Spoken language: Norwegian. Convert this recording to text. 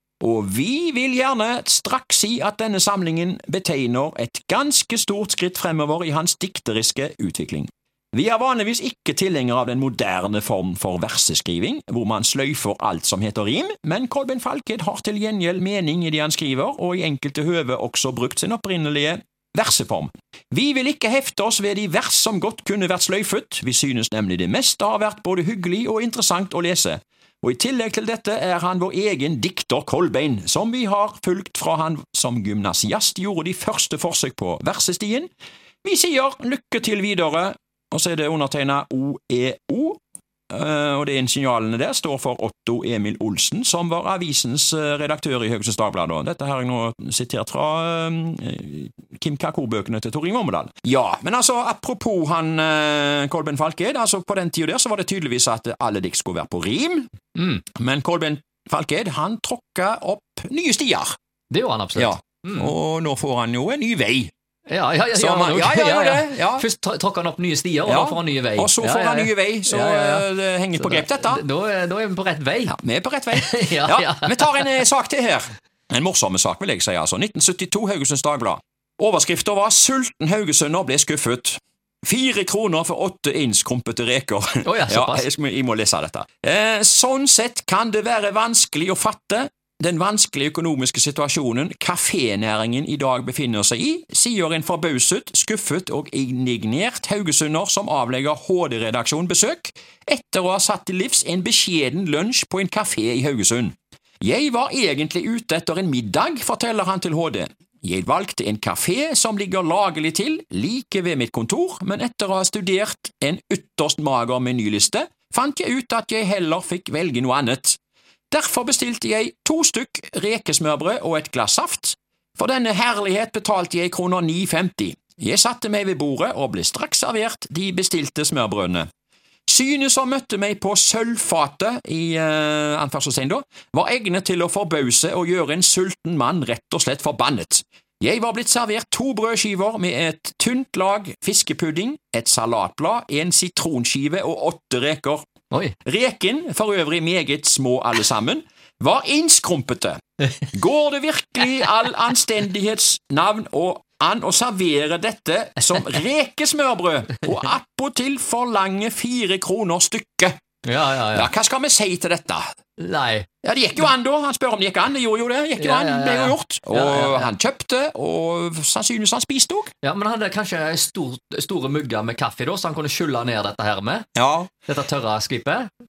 Og vi vil gjerne straks si at denne samlingen betegner et ganske stort skritt fremover i hans dikteriske utvikling. Vi er vanligvis ikke tilhengere av den moderne form for verseskriving, hvor man sløyfer alt som heter rim, men Kolben Falked har til gjengjeld mening i det han skriver, og i enkelte høve også brukt sin opprinnelige verseform. Vi vil ikke hefte oss ved de vers som godt kunne vært sløyfet, vi synes nemlig det meste har vært både hyggelig og interessant å lese. Og i tillegg til dette er han vår egen dikter Kolbein, som vi har fulgt fra han som gymnasiast gjorde de første forsøk på versestien. Vi sier lykke til videre, og så er det undertegna OEO, eh, og det er initialene der står for Otto Emil Olsen, som var avisens eh, redaktør i Haugesunds Dagblad. da. Dette har jeg nå sitert fra eh, Kim Kakor-bøkene til Torin Vormedal. Ja, men altså, apropos han eh, Kolben Falked, altså på den tida der så var det tydeligvis at alle dikt skulle være på rim, Mm. men Kolben Falked, han tråkka opp nye stier. Det gjorde han Ja. absolutt. Mm. Og nå får han jo en ny vei. Ja, ja, ja, Så man- nok. ja, ja, det, ja. Først tr- tråkker han opp nye stier, og Ja. da får han nye vei. Og så får han nye vei, så Ja, ja, ja. eh, det henger på grep, dette. Da, da er- da er vi på rett vei. Ja, vi er på rett vei. Ja, ja. Vi tar en eh, sak til her. En morsom sak, vil jeg si. altså. 1972 Haugesunds Dagblad. Overskriften var 'Sulten haugesunder ble skuffet'. Fire kroner for åtte inns krumpete reker. Å ja, såpass. jeg, skal- jeg må lese dette. Eh, sånn sett kan det være vanskelig å fatte Den vanskelige økonomiske situasjonen kafénæringen i dag befinner seg i, sier en forbauset, skuffet og indignert haugesunder som avlegger HD-redaksjon besøk, etter å ha satt til livs en beskjeden lunsj på en kafé i Haugesund. Jeg var egentlig ute etter en middag, forteller han til HD. Jeg valgte en kafé som ligger lagelig til, like ved mitt kontor, men etter å ha studert en ytterst mager menyliste, fant jeg ut at jeg heller fikk velge noe annet. Derfor bestilte jeg to stykk rekesmørbrød og et glass saft. For denne herlighet betalte jeg kroner 9,50. Jeg satte meg ved bordet og ble straks servert de bestilte smørbrødene. Synet som møtte meg på sølvfatet, i eh, anførselstegn da, var egnet til å forbause og gjøre en sulten mann rett og slett forbannet. Jeg var blitt servert to brødskiver med et tynt lag fiskepudding, et salatblad, en sitronskive og åtte reker. Oi. Reken, for øvrig meget små alle sammen, var innskrumpete. Går det virkelig all anstendighetsnavn og an å servere dette som rekesmørbrød, og attpåtil forlange fire kroner stykket? Ja, ja, ja. Ja, hva skal vi si til dette? Nei. Ja, Det gikk jo an, da. Han spør om det gikk an. Det gjorde jo det. Gikk jo Ja, an, ja, ja, ble jo ja. gjort. Ja, ja, ja. Og han kjøpte, og sannsynligvis han spiste òg. Ja, Men han hadde kanskje stor, store mugger med kaffe, da, så han kunne skylle ned dette her med? Ja. Dette tørre skvipet?